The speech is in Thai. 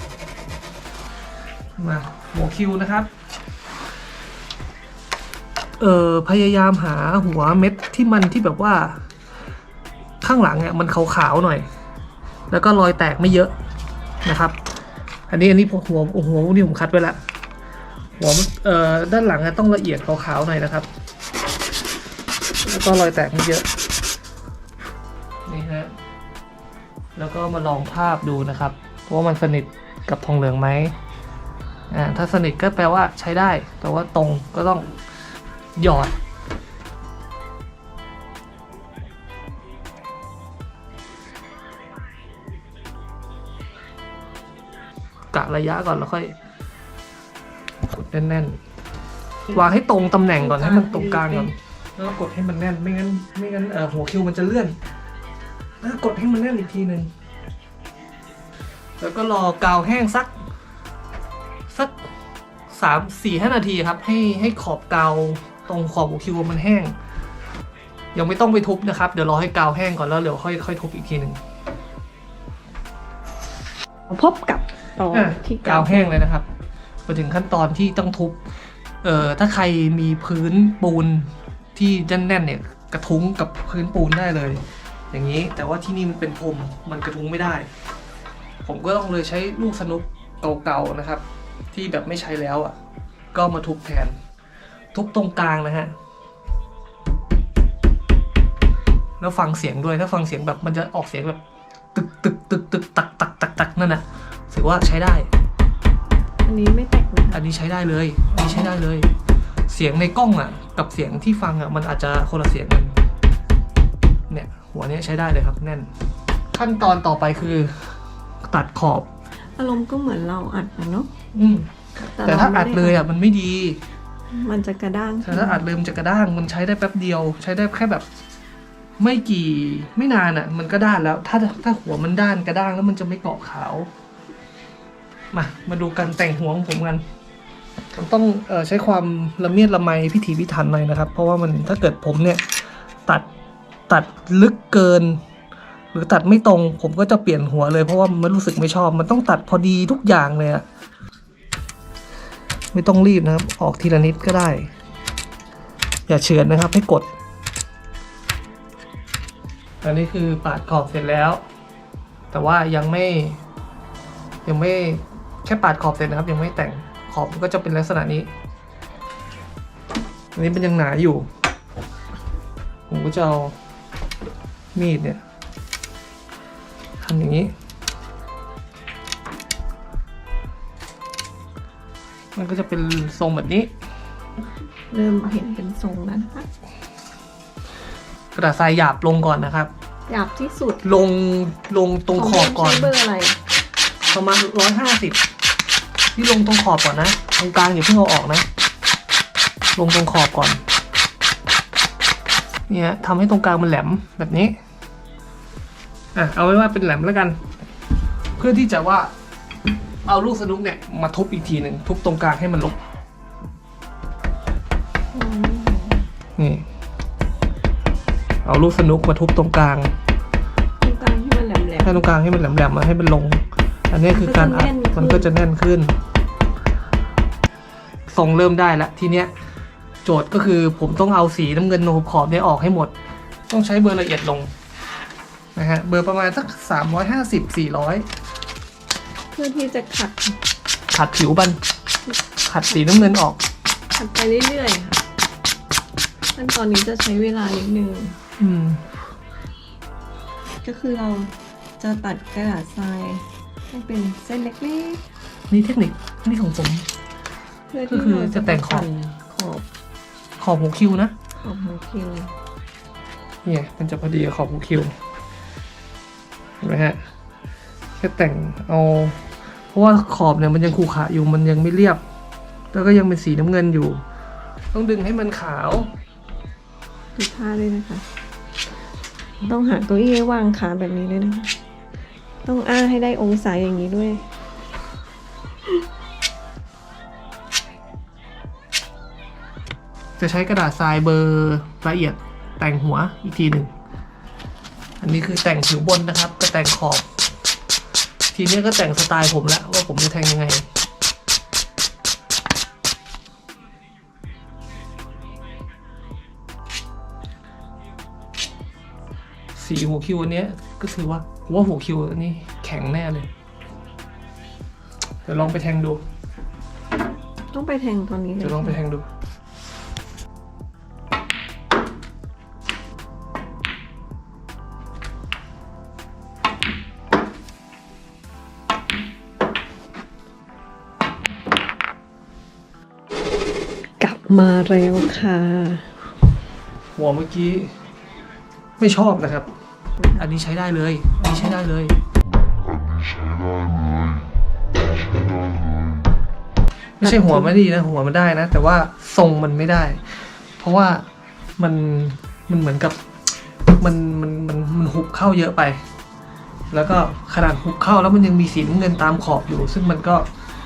มาหัวคิวนะครับ เออพยายามหาหัวเม็ดที่มันที่แบบว่า ข้างหลังเนี่ยมันขาวๆหน่อย แล้วก็รอยแตกไม่เยอะนะครับ อันนี้อันนี้หัวหัวนี่ผมคัดไว้ล้วหัวเอ่อด้านหลังอะต้องละเอียดขาวๆหน่อยนะครับ แล้วก็รอยแตกไม่เยอะนี่ฮะแล้วก็มาลองภาพดูนะครับว่ามันสนิทกับทองเหลืองไหมอ่าถ้าสนิทก็แปลว่าใช้ได้ แต่ว่าตรงก็ต้องหยอดะระยะก่อนแล้วค่อยกดแน่นๆวางให้ตรงตำแหน่งก่อนให้มันตรงกลางก่อนแล้วก็กดให้มันแน่น ไม่งั้นไม่งั้นเอ่อหัวคิวมันจะเลื่อนแล้วกดให้มันแน่นอีกทีหนึ่งแล้วก็รอกาวแห้งสัก สักสามสี่ห้านาทีครับ ให้ให้ขอบกาวตรงขอบหัวคิวมันแห้ง ยังไม่ต้องไปทุบนะครับ เดี๋ยวรอให้กาวแห้งก่อนแล้วเดี๋ยวค่อยค่อยทุบอีกทีหนึ่งพบกับ ตอนอะที่กาวแห้งเลยนะครับมาถึงขั้นตอนที่ต้องทุบเอ่อถ้าใครมีพื้นปูนที่แน่นๆเนี่ยกระทุ้งกับพื้นปูนได้เลย อย่างนี้แต่ว่าที่นี่มันเป็นพรมมันกระทุ้งไม่ได้ ผมก็ต้องเลยใช้ลูกสนุกเก่าๆนะครับ ที่แบบไม่ใช้แล้วอะ ก็มาทุบแทน ทุบตรงกลางนะฮะแล้วฟังเสียงด้วยถ้าฟังเสียงแบบมันจะออกเสียงแบบ ตึกตึกตึกตึกตักตักตักตักนั่นน่ะ ถือว่าใช้ได้ อันนี้ไม่แตกนะอันนี้ใช้ได้เลยอันนี้ใช้ได้เลย เสียงในกล้องอะ กับเสียงที่ฟังอะมันอาจจะคนละเสียงกันเนี่ย หัวเนี้ยใช้ได้เลยครับ แน่น ขั้นตอนต่อไปคือ ตัดขอบ อารมณ์ก็เหมือนเราอัดนะเนาะอืมแต่ถ้ารไม่อัดเลยอะมันไม่ดี มันจะกระด้างแต่ถ้าอัดเลยมันจะกระด้างมันใช้ได้แป๊บเดียว ใช้ได้แค่แบบ ไม่กี่ไม่นานอะ มันก็ด้านแล้ว ถ้าถ้าหัวมันด้านกระด้างแล้วมันจะไม่เกาะขาว มา มาดูกันแต่งหัวของผมกัน ผมต้องออใช้ความละเมียดละไมพิถีพิถันหน่อยนะครับ เพราะว่ามันถ้าเกิดผมเนี่ยตัดตัดลึกเกิน หรือตัดไม่ตรง ผมก็จะเปลี่ยนหัวเลยเพราะว่ามันรู้สึกไม่ชอบ มันต้องตัดพอดีทุกอย่างเลยอะไม่ต้องรีบนะครับ ออกทีละนิดก็ได้ อย่าเฉือนนะครับ ให้กด อันนี้คือปาดขอบเสร็จแล้ว แต่ว่ายังไม่ยังไม่ แค่ปาดขอบเสร็จนะครับ ยังไม่แต่งขอบมันก็จะเป็นลักษณะนี้ อันนี้มันยังหนาอยู่ ผมก็จะเอามีดเนี่ยทำอย่างนี้ มันก็จะเป็นทรงแบบนี้ เริ่มเห็นเป็นทรงแล้วนะคะกระดาษทรายหยาบลงก่อนนะครับ หยาบที่สุดลงลงตรงขอบก่อน ใช้เบอร์อะไร ประมาณร้อยห้าสิบ ที่ลงตรงขอบก่อนนะตรงกลางอย่าเพิ่งเอาออกนะ ลงตรงขอบก่อน เนี่ยทำให้ตรงกลางมันแหลมแบบนี้อะเอาไว้ว่าเป็นแหลมแล้วกัน เพื่อที่จะว่าเอาลูกสนุกเนี่ยมาทุบอีกทีหนึ่งทุบตรงกลางให้มันลบอืมนี่ เอาลูกสนุกมาทุบตรงกลางตรงกลางที่มันแหลมให้ตรงกลางให้มันแหลมๆมาให้มันลง อันนี้คือการอัดมัมันนก็ก็จะจะแน่แน่นนขึ้ขึ้นน ทรงเริ่มได้แล้วทีเนี้ยโจทย์ก็คือผมต้องเอาสีน้ำเงินขอบๆเนี่ยออกให้หมด ต้องใช้เบอร์ละเอียดลงนะฮะเบอร์ประมาณสักสามร้อยห้าสิบสี่ร้อยๆเพื่อที่จะขัดขัดผิวบัน ขัดสีน้ำเงินออก ขัดไปเรื่อยๆค่ะขั้นตอนนี้จะใช้เวลานิดนึงอืม ก็คือเราจะตัดกระดาษทรายให้เป็นเส้นเล็กนี่เทคนิคนี่ของผมๆ เพื่อก็ที่คือเราจะแต่งขอบ ขอบขอบหัวคิวนะ ขอบหัวคิวเนี่ยมันจะพอดีกับขอบหัวคิวเห็นไหมฮะแค่แต่งเอาเพราะว่าขอบเนี่ยมันยังขรุขระอยู่มันยังไม่เรียบ แล้วก็ยังเป็นสีน้ำเงินอยู่ ต้องดึงให้มันขาว ดูท่าด้วยนะคะ ต้องหาเก้าอี้ไว้วางขาแบบนี้ด้วยนะคะ ต้องอ้าให้ได้องศาอย่างนี้ด้วย จะใช้กระดาษทรายเบอร์ละเอียดแต่งหัวอีกทีหนึ่ง อันนี้คือแต่งผิวบนนะครับ ก็แต่งขอบ ทีนี้ก็แต่งสไตล์ผมแล้วว่าผมจะแทงยังไง สีหัวคิวอันเนี้ยก็คือว่าผมว่าหัวคิวอันนี้แข็งแน่เลย เดี๋ยวลองไปแทงดู ต้องไปแทงตอนนี้เลยเดี๋ยวลองไปแทงดู มาแล้วค่ะ หัวเมื่อกี้ไม่ชอบนะครับ อันนี้ใช้ได้เลย อันนี้ใช้ได้เลย ไม่ใช่หัวไม่ดีนะ หัวมันได้นะ แต่ว่าทรงมันไม่ได้ เพราะว่ามันมันเหมือนกับมันมันมันมันหุบเข้าเยอะไป แล้วก็ขนาดหุบเข้าแล้วมันยังมีสีน้ำเงินตามขอบอยู่ ซึ่งมันก็